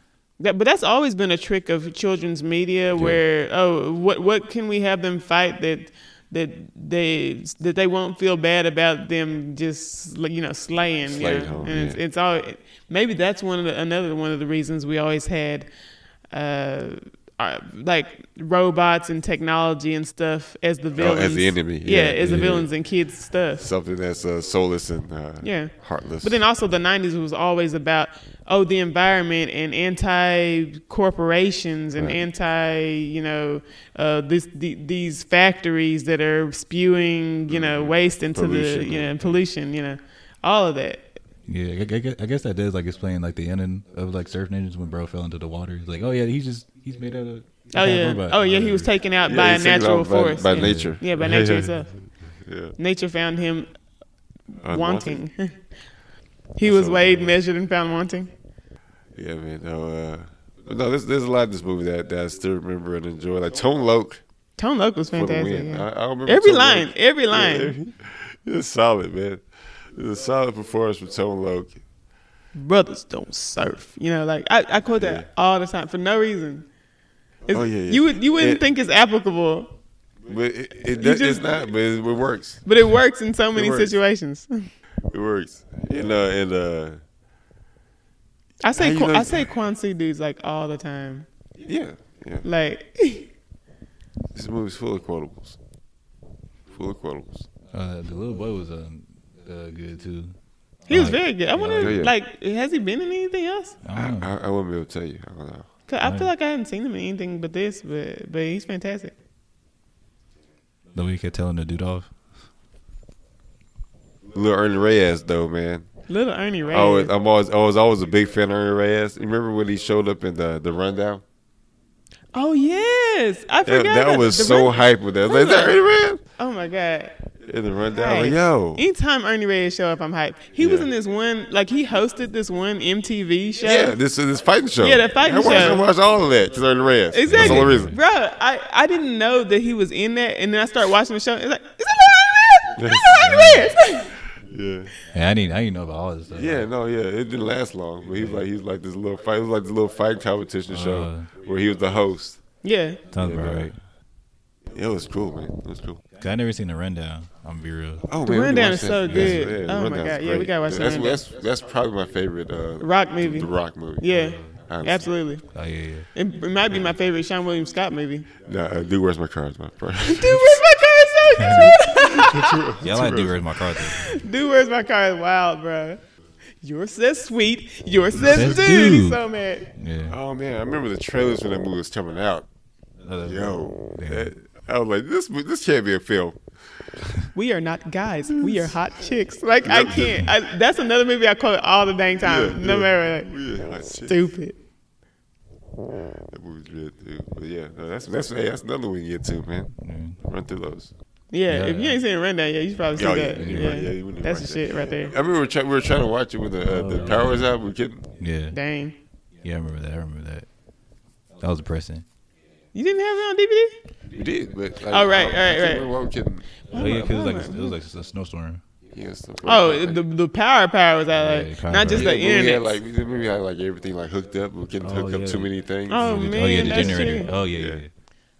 That, but that's always been a trick of children's media, where oh, what what can we have them fight that that they that they won't feel bad about them just like, you know slaying, you Slayed know? home, and it's, yeah. it's all maybe that's one of the, another one of the reasons we always had uh, uh, like robots and technology and stuff as the Oh, villains as the enemy, yeah, yeah, as the yeah. villains and kids stuff Something that's uh, soulless and uh, Yeah. heartless. But then also the '90s was always about oh the environment and anti corporations and Right. anti you know uh, this the, these factories that are spewing you know waste into the Mm-hmm. Pollution, you know yeah. and pollution you know all of that. Yeah, I gu- I guess, I guess that does like explain like the ending of like Surf Ninjas when bro fell into the water. He's like, oh yeah, he's just he's made out of. Oh yeah, oh yeah, he was taken out by a he's taken natural out by- force by yeah. nature. Yeah, by nature Yeah. itself. yeah. Nature found him Unwanted. wanting. he That's was so weighed, cool. measured, and found wanting. Yeah, man. No, uh, no. There's there's a lot in this movie that, that I still remember and enjoy. Like Tone Loc Tone Loc was for the fantastic. win. yeah. I, I remember Every Tone Loc. line, every line. Yeah, it's solid, man. It's a solid performance from Tone Loc. brothers don't surf. You know, like I, I quote Yeah. that all the time for no reason. It's- Oh, yeah, yeah. You would you wouldn't It- think it's applicable, But it, it, You does- just- it's not, but it, it works. but it works in so many works. situations. It works. And uh, and uh, I say How you Quan- know- I say Quan Si dudes like all the time. yeah, yeah. Like This movie's full of quotables. Full of quotables. Uh, the little boy was um, uh, good too. he was Like, very good. I wonder yeah. like has he been in anything else? I I, don't know. I, I wouldn't be able to tell you. I don't know. 'Cause I Right. feel like I haven't seen him in anything but this, but but he's fantastic. The way he kept telling the dude off. Lil Ernie Reyes though, man. Little Ernie Ray. Oh, I'm always I was always a big fan of Ernie Reyes. You remember when he showed up in the the rundown? oh yes, I That, forgot that was the so run- hype with that. I was like, is that Ernie Reyes? Oh my god. In the rundown, Hey, like, yo, Anytime Ernie Reyes show up, I'm hyped. He was Yeah. in this one, like he hosted this one MTV show. yeah, this this fighting show. Yeah, the fighting I watched, show. I watched all of that because Ernie Reyes. That's the Exactly, only reason. bro. I, I didn't know that he was in that, and then I started watching the show. It's like, is that Ernie Reyes? Is that Ernie Reyes? Yeah. Yeah, I didn't I didn't know about all this stuff. Yeah, no, yeah, it didn't last long. But he was like, he was like this little fight. It was like this little fight competition show where he was the host. yeah, sounds Yeah, about bro. right. Yeah, it was cool, man. It was cool. 'Cause I never seen the rundown. I'm gonna be real. Oh, The we Rundown is watched that- so that's- good. yeah, The Oh, my Rundown's God. Yeah, we great. gotta watch The that's, Rundown. that's that's probably my favorite uh, rock the- movie. The rock movie. Uh, Yeah, Honestly. absolutely. Oh yeah, yeah. It, it might be my favorite Sean William Scott movie. Nah, uh, dude, where's my car? is My favorite. Dude, where's my car? Is so Yeah, I like Dude Where's My Car. though. good. Dude, where's my car? Is wild, bro. Yours says sweet. Yours says Says dude. He's dude. so mad. Yeah. Oh man, I remember the trailers when that movie was coming out. Yo, Yeah. that- I was like, this mo- this can't be a film. We are not guys. We are hot chicks. Like I can't. I, that's another movie I quote all the dang time. Yeah, no yeah. matter. Like, Yeah, hot shit. stupid. That movie's good too. But yeah, no, that's that's hey, that's another one you get to, man. Mm. Run through those. Yeah, Yeah, if you yeah. ain't seen Rundown yet, you should probably see Oh, yeah, that. yeah, Yeah, yeah, yeah, you wouldn't that's the watch shit right there. Oh, I remember we were, try- we were trying to watch it with the uh, the power was out. We couldn't. Yeah. Dang. Yeah, I remember that. I remember that. That was depressing. You didn't have it on DVD? We did, but like, All Oh, right, I- I all right, can't right. remember why we couldn't- Oh, yeah, because like it was like a snowstorm. yeah, stuff like Oh, that. the the power power was out, Yeah, like kinda. not just Yeah, the but We internet. had, like we did- we had like everything like hooked up. We couldn't Oh, hook up yeah. too many things. Oh, oh yeah, man, the that's generator. true. Oh yeah, yeah, Yeah. yeah.